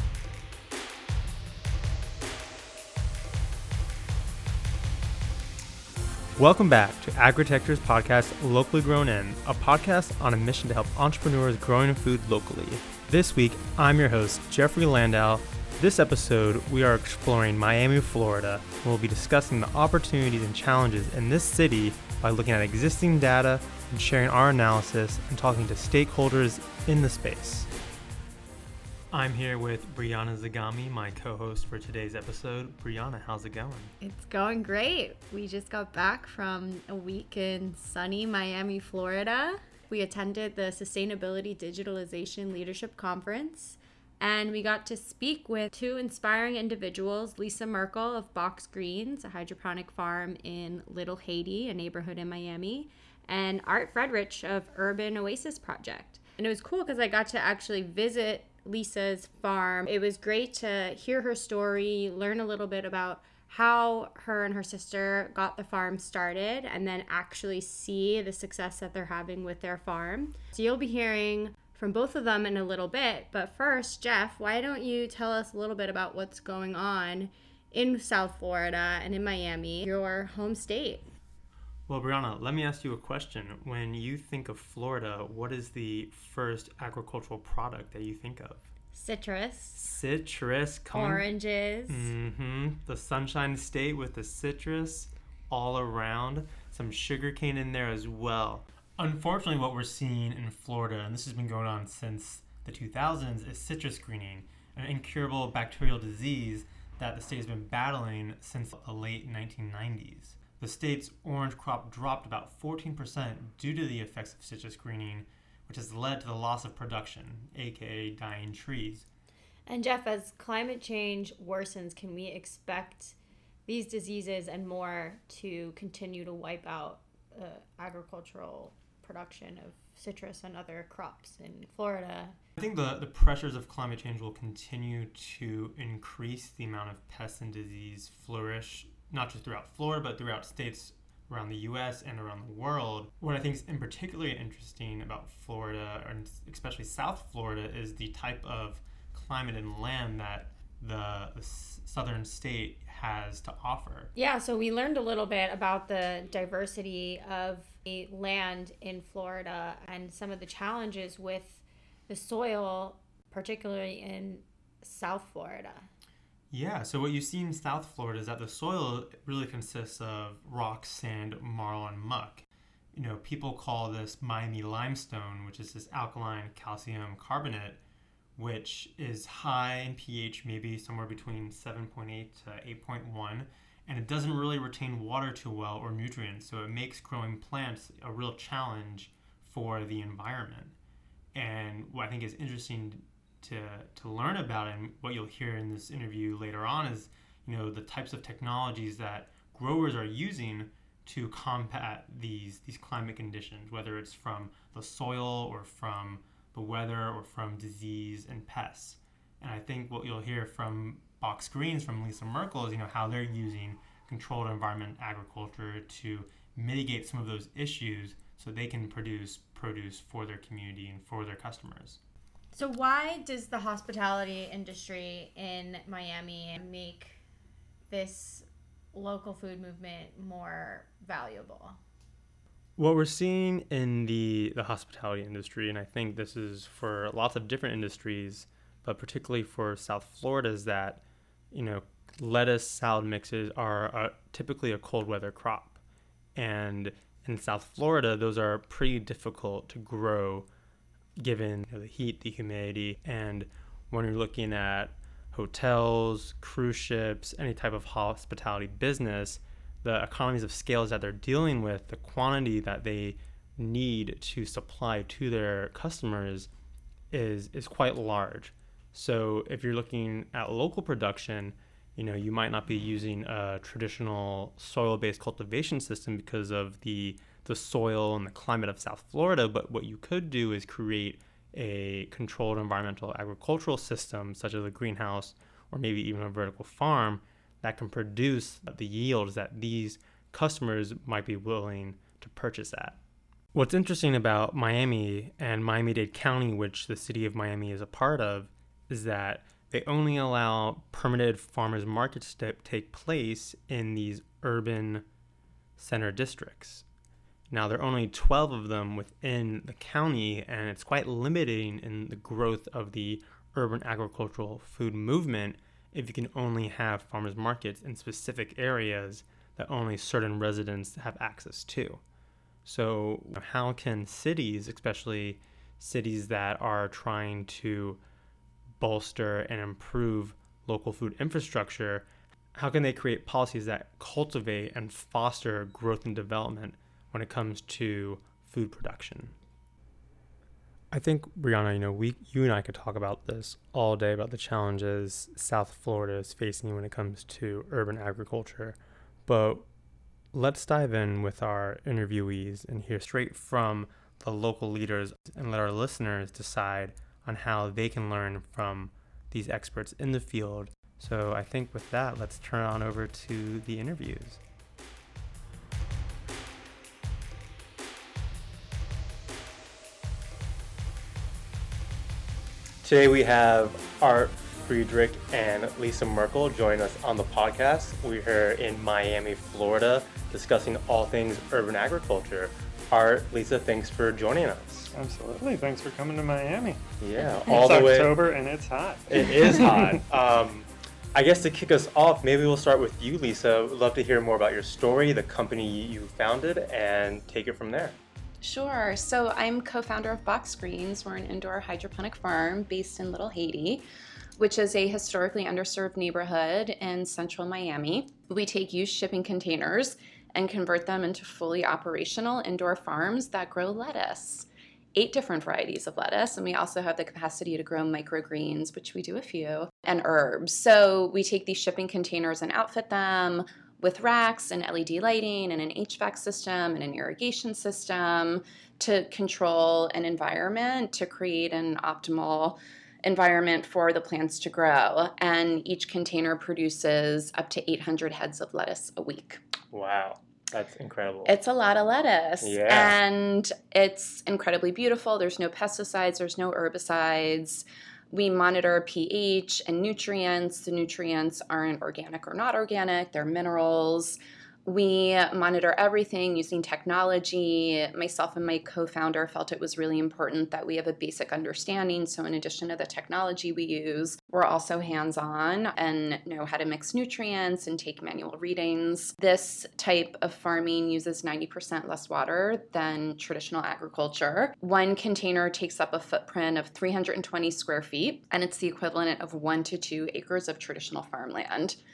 Welcome back to Agritecture's podcast, Locally Grown In, a podcast on a mission to help entrepreneurs growing food locally. This week, I'm your host, Jeffrey Landau. This episode, we are exploring Miami, Florida, and we'll be discussing the opportunities and challenges in this city by looking at existing data and sharing our analysis and talking to stakeholders in the space. I'm here with Brianna Zagami, my co host for today's episode. Brianna, how's it going? It's going great. We just got back from a week in sunny Miami, Florida. We attended the Sustainability Digitalization Leadership Conference and we got to speak with two inspiring individuals Lisa Merkel of Box Greens, a hydroponic farm in Little Haiti, a neighborhood in Miami, and Art Friedrich of Urban Oasis Project. And it was cool because I got to actually visit Lisa's farm. It was great to hear her story, learn a little bit about how her and her sister got the farm started, and then actually see the success that they're having with their farm. So you'll be hearing from both of them in a little bit. But first, Jeff, why don't you tell us a little bit about what's going on in South Florida and in Miami, your home state? Well, Brianna, let me ask you a question. When you think of Florida, what is the first agricultural product that you think of? Citrus. Citrus. Coming... Oranges. Mm-hmm. The Sunshine State with the citrus all around. Some sugarcane in there as well. Unfortunately, what we're seeing in Florida, and this has been going on since the 2000s, is citrus greening, an incurable bacterial disease that the state has been battling since the late 1990s the state's orange crop dropped about 14% due to the effects of citrus greening, which has led to the loss of production, aka dying trees. And Jeff, as climate change worsens, can we expect these diseases and more to continue to wipe out uh, agricultural production of citrus and other crops in Florida? I think the, the pressures of climate change will continue to increase the amount of pests and disease flourish not just throughout Florida, but throughout states around the US and around the world. What I think is in particularly interesting about Florida, and especially South Florida, is the type of climate and land that the, the southern state has to offer. Yeah, so we learned a little bit about the diversity of the land in Florida and some of the challenges with the soil, particularly in South Florida. Yeah, so what you see in South Florida is that the soil really consists of rock, sand, marl, and muck. You know, people call this Miami limestone, which is this alkaline calcium carbonate, which is high in pH, maybe somewhere between 7.8 to 8.1, and it doesn't really retain water too well or nutrients, so it makes growing plants a real challenge for the environment. And what I think is interesting to to learn about. And what you'll hear in this interview later on is you know the types of technologies that growers are using to combat these these climate conditions whether it's from the soil or from the weather or from disease and pests. And i think what you'll hear from box greens from lisa merkel is you know how they're using controlled environment agriculture to mitigate some of those issues so they can produce produce for their community and for their customers so, why does the hospitality industry in Miami make this local food movement more valuable? What we're seeing in the, the hospitality industry, and I think this is for lots of different industries, but particularly for South Florida, is that, you know, lettuce salad mixes are typically a cold weather crop. And in South Florida, those are pretty difficult to grow given you know, the heat, the humidity, and when you're looking at hotels, cruise ships, any type of hospitality business, the economies of scales that they're dealing with, the quantity that they need to supply to their customers is is quite large. So if you're looking at local production, you know, you might not be using a traditional soil-based cultivation system because of the the soil and the climate of South Florida, but what you could do is create a controlled environmental agricultural system, such as a greenhouse or maybe even a vertical farm, that can produce the yields that these customers might be willing to purchase at. What's interesting about Miami and Miami Dade County, which the city of Miami is a part of, is that they only allow permitted farmers markets to take place in these urban center districts. Now, there are only 12 of them within the county, and it's quite limiting in the growth of the urban agricultural food movement if you can only have farmers markets in specific areas that only certain residents have access to. So, how can cities, especially cities that are trying to bolster and improve local food infrastructure, how can they create policies that cultivate and foster growth and development when it comes to food production? I think Brianna, you know, we you and I could talk about this all day about the challenges South Florida is facing when it comes to urban agriculture. But let's dive in with our interviewees and hear straight from the local leaders and let our listeners decide on how they can learn from these experts in the field. So I think with that, let's turn on over to the interviews. Today we have Art Friedrich and Lisa Merkel join us on the podcast. We're here in Miami, Florida, discussing all things urban agriculture. Art, Lisa, thanks for joining us. Absolutely. Thanks for coming to Miami. Yeah, all it's the way. October and it's hot. It is hot. Um, I guess to kick us off, maybe we'll start with you, Lisa. Would love to hear more about your story, the company you founded, and take it from there. Sure. So I'm co founder of Box Greens. We're an indoor hydroponic farm based in Little Haiti, which is a historically underserved neighborhood in central Miami. We take used shipping containers and convert them into fully operational indoor farms that grow lettuce. Eight different varieties of lettuce, and we also have the capacity to grow microgreens, which we do a few, and herbs. So we take these shipping containers and outfit them with racks and LED lighting and an HVAC system and an irrigation system to control an environment to create an optimal environment for the plants to grow. And each container produces up to 800 heads of lettuce a week. Wow. That's incredible. It's a lot of lettuce. Yeah. And it's incredibly beautiful. There's no pesticides, there's no herbicides. We monitor pH and nutrients. The nutrients aren't organic or not organic, they're minerals. We monitor everything using technology. Myself and my co founder felt it was really important that we have a basic understanding. So, in addition to the technology we use, we're also hands on and know how to mix nutrients and take manual readings. This type of farming uses 90% less water than traditional agriculture. One container takes up a footprint of 320 square feet, and it's the equivalent of one to two acres of traditional farmland.